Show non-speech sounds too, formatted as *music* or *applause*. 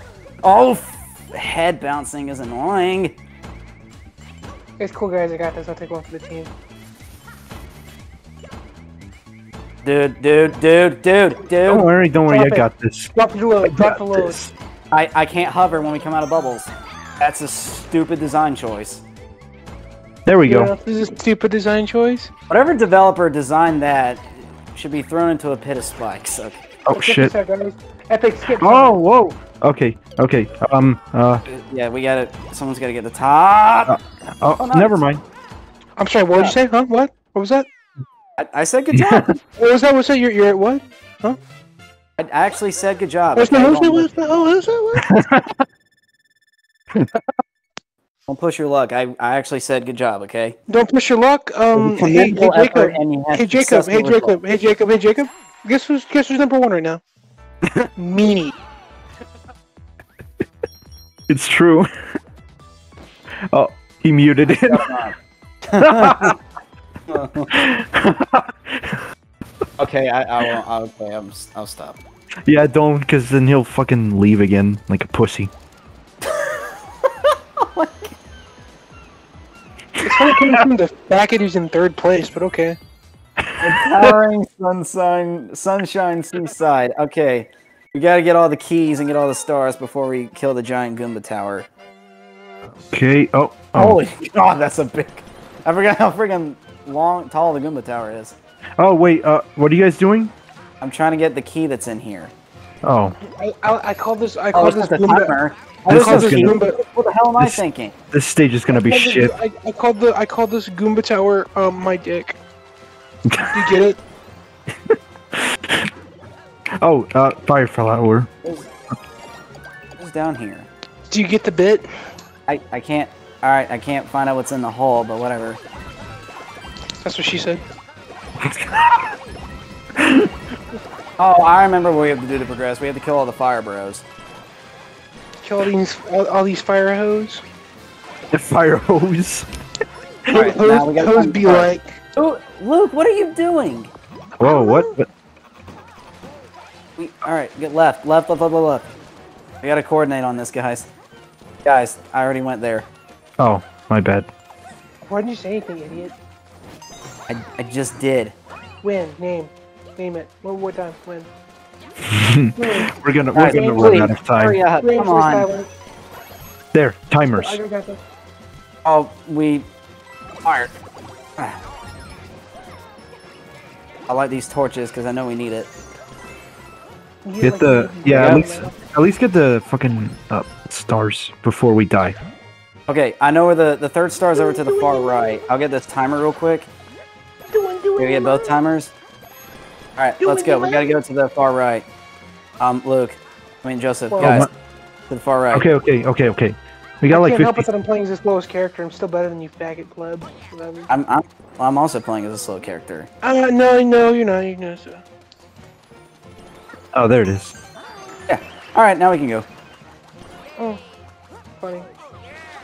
Oh, f- head bouncing is annoying. It's cool, guys. I got this. I'll take one for the team. Dude, dude, dude, dude, dude. Don't worry, don't worry, I Drop it. got this. Drop the load. Drop the got load. this. I, I can't hover when we come out of bubbles. That's a stupid design choice. There we You know, go. this is a stupid design choice. Whatever developer designed that should be thrown into a pit of spikes. Okay. Oh Check shit. this out, guys. Epic skip. Oh, whoa. Okay, okay. Um, uh, Yeah, we gotta. Someone's gotta get the top. oh, Oh, nice. never mind. I'm sorry. What did you say? Huh? What? What was that? I, I said good job. *laughs* What was that? What's that? You're, you're at what? Huh? I actually said good job. What's okay? that? What's that? Don't, What's that? Oh, what's that? What? don't push your luck. I, I actually said good job. Okay. Don't push your luck. Um, hey, hey, Jacob. and you had Hey, Jacob. Hey, Jacob. results. Hey, Jacob. Hey, Jacob. Guess who's guess who's number one right now? *laughs* Me. It's true. *laughs* oh, he muted it. *laughs* okay, I, I will. I'll, okay, I'm, s- I'll stop. yeah, don't, because then he'll fucking leave again like a pussy. *laughs* Oh it's funny coming from the fact that he's in third place, but okay. Towering sunshine, sunshine seaside. Okay, we gotta get all the keys and get all the stars before we kill the giant Goomba tower. Okay. Oh. oh. Holy *laughs* God, that's a big. I forgot how friggin' long, tall the Goomba tower is. Oh wait. Uh, what are you guys doing? I'm trying to get the key that's in here. Oh, I, I, I call this. I Oh, call it's this not the Goomba. timer. I Oh, This this is this gonna- Goomba. What the hell am I thinking? this stage is gonna be I called shit. this- I, I called the. I called this Goomba tower. Um, my dick. *laughs* You get it? *laughs* Oh, uh, fire flower. What's down here? Do you get the bit? I, I can't. All right, I can't find out what's in the hole, but whatever. That's what she said. *laughs* Oh, I remember what we have to do to progress. We have to kill all the fire bros. Kill all these all, all these fire hose. The fire hose. *laughs* Alright, hose now we gotta hose be fire. like. Oh, Luke, what are you doing? Whoa, what? What? We, all right, get left, left, left, left, left, left. We gotta coordinate on this, guys. Guys, I already went there. Oh, my bad. Why didn't you say anything, idiot? I, I just did. Win. Name. Name it. One more time. Win. *laughs* We're gonna we're gonna please, run out of time. Hurry time. up, Win come on. silence. There, timers. I got this. Oh, we. Alright. I like these torches because I know we need it. You Get like the yeah, at least at least get the fucking uh, stars before we die. Okay, I know where the, the third star is over to the far right. I'll get this timer real quick. Doing, doing Can we get both timers? Alright, let's go. We gotta go to the far right. Um, Luke. I mean, Joseph. Well, Guys, my- to the far right. Okay, okay, okay, okay. We I got like can't help it that I'm playing as the slowest character. I'm still better than you, faggot pleb. Whatever. I'm, I'm, I'm also playing as a slow character. Uh, no, no, you're not. You're not. So. Oh, there it is. Yeah. Alright, now we can go. Oh, funny.